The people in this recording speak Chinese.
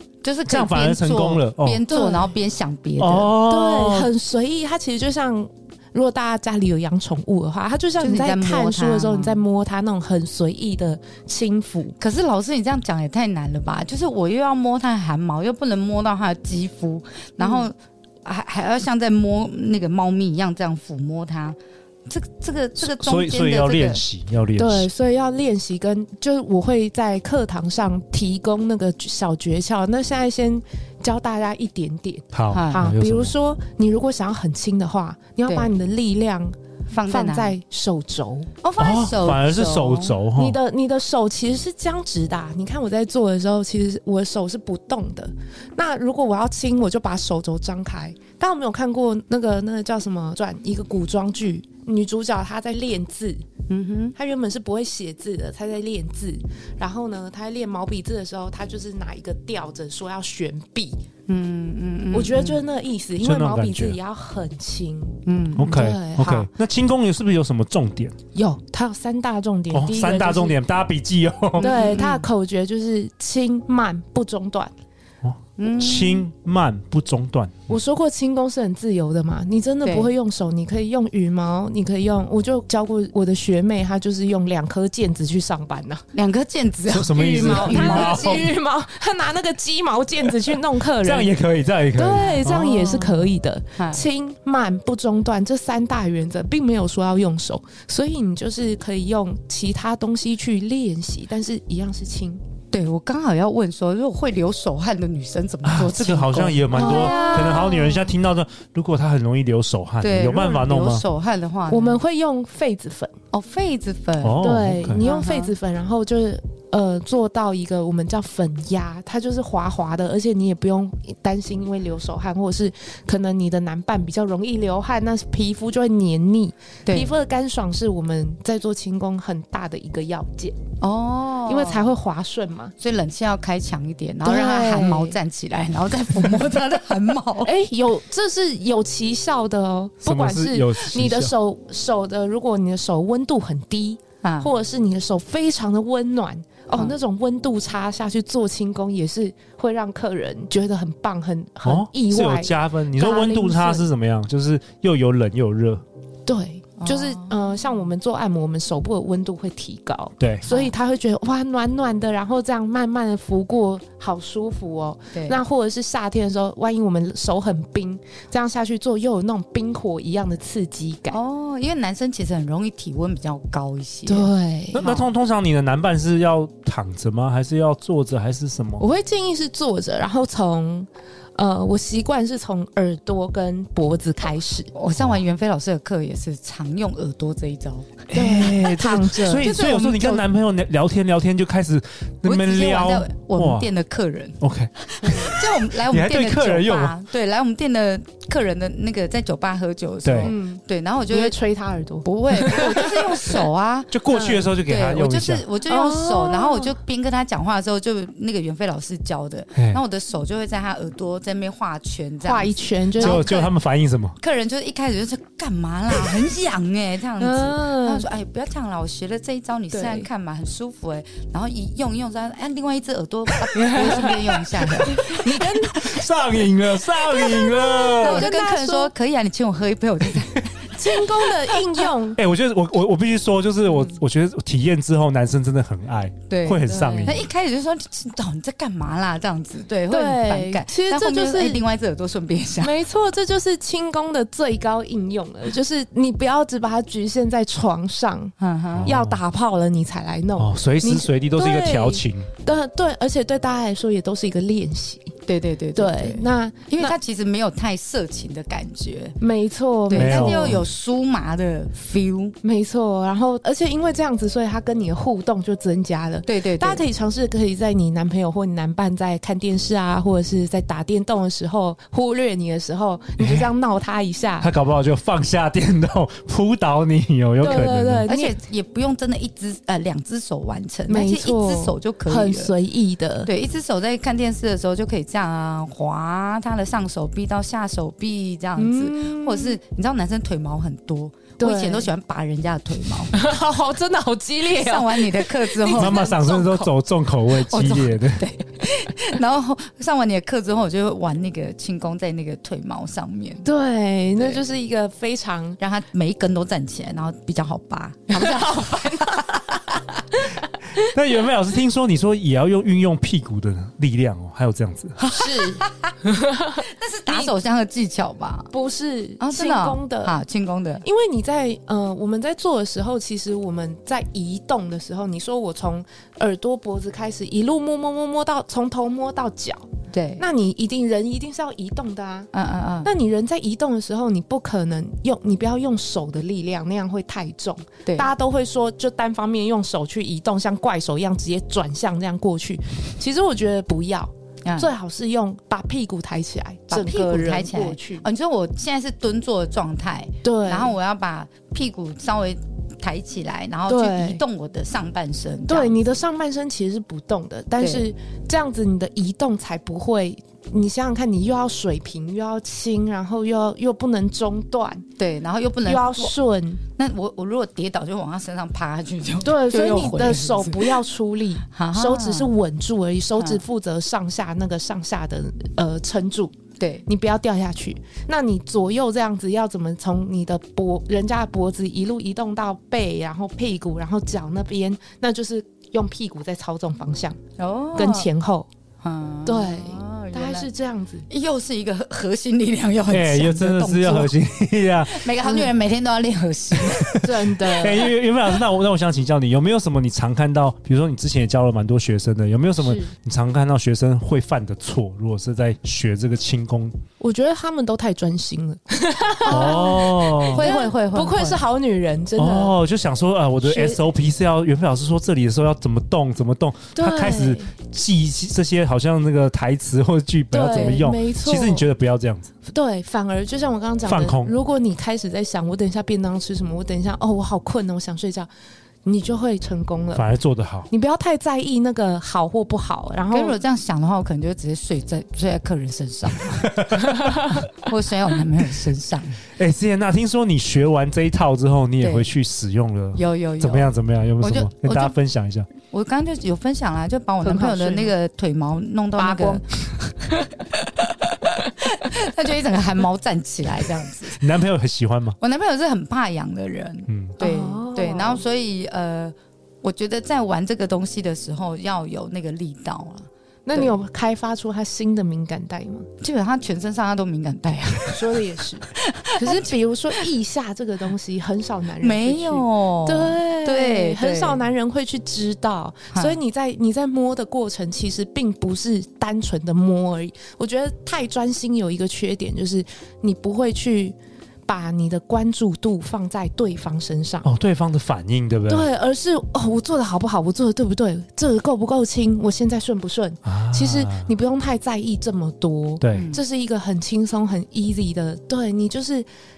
就是可以这样反而边成功了做哦边做对然后边想别的，哦对，，很随意。它其实就像，如果大家家里有养宠物的话，它就像就是你你在在摸看书的时候，它你在摸它那种很随意的轻抚。可是老师，你这样讲也太难了吧？就是我又要摸它的汗毛，又不能摸到它的肌肤，然嗯后还还要像在摸那个猫咪一样这样抚摸它。这个这个这个中所以间所以的要这练个，习，要练对，习。所以要练习跟，就是我会在课堂上提供那个小诀窍。那现在先教大家一点点好，好啊有什，么比如说你如果想要很轻的话，你要对把你的力量放在放哪里在手肘。哦放在哦手，反而是手。肘哈你。的你的手其实是僵直的啊、你看我在做的时候，其实我的手是不动的。那如果我要亲，我就把手肘张开。大家有没有看过那个那个叫什么传一个古装剧，女主角她在练字，嗯哼，她原本是不会写字的，她在练字。然后呢，她在练毛笔字的时候，她就是拿一个吊着说要悬臂。嗯嗯嗯，我觉得就是那个意思，因就为那种毛笔字感觉也要很轻。嗯 OK 对 OK，好那轻功有是不是有什么重点？有，它有三大重点，哦第一，个三大就是重点，大家笔记哦。对，它的口诀就是轻慢不中断。嗯轻慢不中断，我说过轻功是很自由的嘛，你真的对不会用手，你可以用羽毛，你可以用，我就教过我的学妹，她就是用两颗毽子去上班呐、两颗毽子啊，什么意思羽毛她羽拿毛那个羽毛，她拿那个鸡毛毽子去弄客人，这样也可以，哦这样也可以。对，这样也是可以的。嗨轻慢不中断这三大原则，并没有说要用手，所以你就是可以用其他东西去练习，但是一样是轻。对我刚好要问说，如果会流手汗的女生怎么做啊，这轻功？个好像也蛮多，对啊可能好女人现在听到的，如果她很容易流手汗，对，有办法弄如果吗流？手汗的话，我们会用痱子粉。哦痱子粉，哦对 OK 你用痱子粉，然后就是呃做到一个我们叫粉压，它就是滑滑的，而且你也不用担心因为流手汗，或者是可能你的男伴比较容易流汗，那皮肤就会黏腻。皮对肤的干爽是我们在做轻功很大的一个要件，哦，因为才会滑顺嘛。所以冷气要开强一点，然后对。让它汗毛站起来，然后再抚摸它的汗毛 哎、有这是有奇效的哦，哦不什么管是是有你的效手手的，如果你的手温度很低，啊，或者是你的手非常的温暖哦嗯，那种温度差下去做轻功也是会让客人觉得很棒、很很意哦是有外。加分。你说温度差是怎么样？就是又有冷又有热，对，就是哦嗯嗯、呃像我们做按摩，我们手部的温度会提高，对，所以他会觉得哇暖暖的，然后这样慢慢的拂过，好舒服哦。对，那或者是夏天的时候，万一我们手很冰，这样下去做又有那种冰火一样的刺激感。哦，因为男生其实很容易体温比较高一些。对那，那通通常你的男伴是要躺着吗？还是要坐着？还是什么？我会建议是坐着，然后从呃，我习惯是从耳朵跟脖子开始。我上完袁飞老师的课也是常用耳朵这一招，哎，这个躺着所以就是所以有时候你我跟们男朋友聊聊天聊天就开始那我边直接玩撩在我们店的客人， ，OK，就我们来我们店你还对客的人酒用吧，对，来我们店的客人的那个在酒吧喝酒的时候，嗯，对，然后我就就会会吹他耳朵。不会，不会我就是用手啊，就过去的时候就给他嗯对，我用就一下是，我就用手，哦然后我就边跟他讲话的时候，就那个袁飞老师教的，哎然后我的手就会在他耳朵在那边画圈这样画一圈就然就后就客他们反应 什么？客人就是一开始就是干嘛啦，很痒哎、这样子。然后 嗯说：“哎，不要这样啦，我学了这一招，你试试看嘛，很舒服哎、然后一用一用，然后哎，另外一只耳朵，啊、不会顺便用一 下的。上瘾了，上瘾那了。我。就跟客人跟他说：“可以啊，你请我喝一杯，我就这样。轻功的应 用 哎、我觉得我我我必须说，就是我我觉得体验之后，男生真的很爱，”对，会很上瘾哎那。一开始就说：“哦，你在干嘛啦？”这样子，对，会对很反感。其实但这后面就是哎另外一只耳朵顺便一 下。没错，这就是轻功的最高应用了，就是你不要只把它局限在床上，嗯哼，要打炮了你才来弄。哦，随时你随地都是一个对调情，对对，而且对大家来说也都是一个练习。对对对对，那因为它其实没有太色情的感觉，没错，对没，但有是又有酥麻的 feel。没错。然后，而且因为这样子，所以他跟你的互动就增加了。对对大家可对，以尝试，可以在你男朋友或你男伴在看电视啊，或者是在打电动的时候忽略你的时候，你就这样闹他 一下。他搞不好就放下电动扑倒你哦，有可能哦。对对对而且也不用真的一只呃两只手完成，而没且一错只手就可很以了。随意的，对，一只手在看电视的时候就可以这样啊，滑他的上手臂到下手臂这样子，嗯或者是你知道男生腿毛很多，对我以前都喜欢拔人家的腿毛。好，真的好激烈上！完你的课之后， 妈妈上身都走重口味激烈的，然后上完你的课之后，我就会玩那个轻功在那个腿毛上面， 对，那对就是一个非 常让它每一根都站起来，然后比较好拔。那袁飞老师听说你说也要用运用屁股的力量哦，还有这样子，是那是打手枪的技巧吧？不是啊，真轻的哦功的？啊，轻功的，因为你在呃，我们在做的时候，其实我们在移动的时候，你说我从耳朵、脖子开始一路摸摸摸摸到从头摸到脚，对，那你一定人一定是要移动的啊。嗯嗯嗯，那你人在移动的时候，你不可能用，你不要用手的力量，那样会太重。对，大家都会说，就单方面用手去移动，像怪手一样直接转向这样过去。其实我觉得不要，嗯最好是用把屁股抬起来，把整屁个股人抬起过来去。哦，你说我现在是蹲坐的状态，对，然后我要把屁股稍微抬起来，然后对去移动我的上半身。这样对，你的上半身其实是不动的，但是这样子你的移动才不会。你想想看，你又要水平，又要轻，然后又要又不能中断，对，然后又不又能要我顺，那我我如果跌倒就往他身上趴下去就对，所以又你回的了是手不是不要出力，哈哈手指是稳住而已，手指嗯负责上下那个上下的呃撑住，对你不要掉下去。那你左右这样子要怎么从你的脖人家的脖子一路移动到背，然后屁股，然后脚那边，那就是用屁股在操纵方向哦跟，前后，嗯对哦原大概是这样子。 来又是一个核核心力量要很哎、强又真的动是要作核心力量。每个韩女人每天都要练核心。真哎、 的，袁袁飞老师，那我那我想请教你，有没有什么你常看到，比如说你之前也教了蛮多学生的，有没有什么是你常看到学生会犯的错？如果是在学这个轻功，我觉得他们都太专心了，哦，会会会会，不愧是会好女人，真的。哦，就想说啊、我的学 SOP 是要袁飞老师说这里的时候要怎么动，怎么动，对，他开始记这些好像那个台词或者剧本要怎么对用。没错，其实你觉得不要这样子，对，反而就像我刚刚讲的，放空如果你开始在想我等一下便当吃什么，我等一下哦，我好困哦，我想睡觉，你就会成功了反。而做得好。你不要太在意那个好或不好，然可后是如果这样想的话，我可能就会直接睡在睡在客人身上， 或睡在我男朋友身上。哎、之前娜，听说你学完这一套之后，你也对回去使用了，有有有，怎么样？怎么样？有没有什么我就跟大家我就分享一下？我刚刚就有分享啦，就把我男朋友的那个腿毛弄到那拔个， 他就一整个汗毛站起来这样子。你男朋友很喜欢吗？我男朋友是很怕痒的人，嗯，对、哦对，然后所以呃，我觉得在玩这个东西的时候要有那个力道啊。那你有开发出他新的敏感带吗？基本上他全身上下都敏感带啊，说的也是， 可是比如说腋下这个东西，很少男人会去没。啊有，哦对对很少对男人会去知道，哈所以你在你在摸的过程，其实并不是单纯的摸而已。我觉得太专心有一个缺点，就是你不会去把你的关注度放在对方身上。哦，对方的反应对不啊对？对，而是哦，我做的好不好，我做的对不对，这个够不够轻，我现在顺不顺？啊其实你不用太在意这么多，对嗯这是一个很轻松、很 easy 的。对你就是，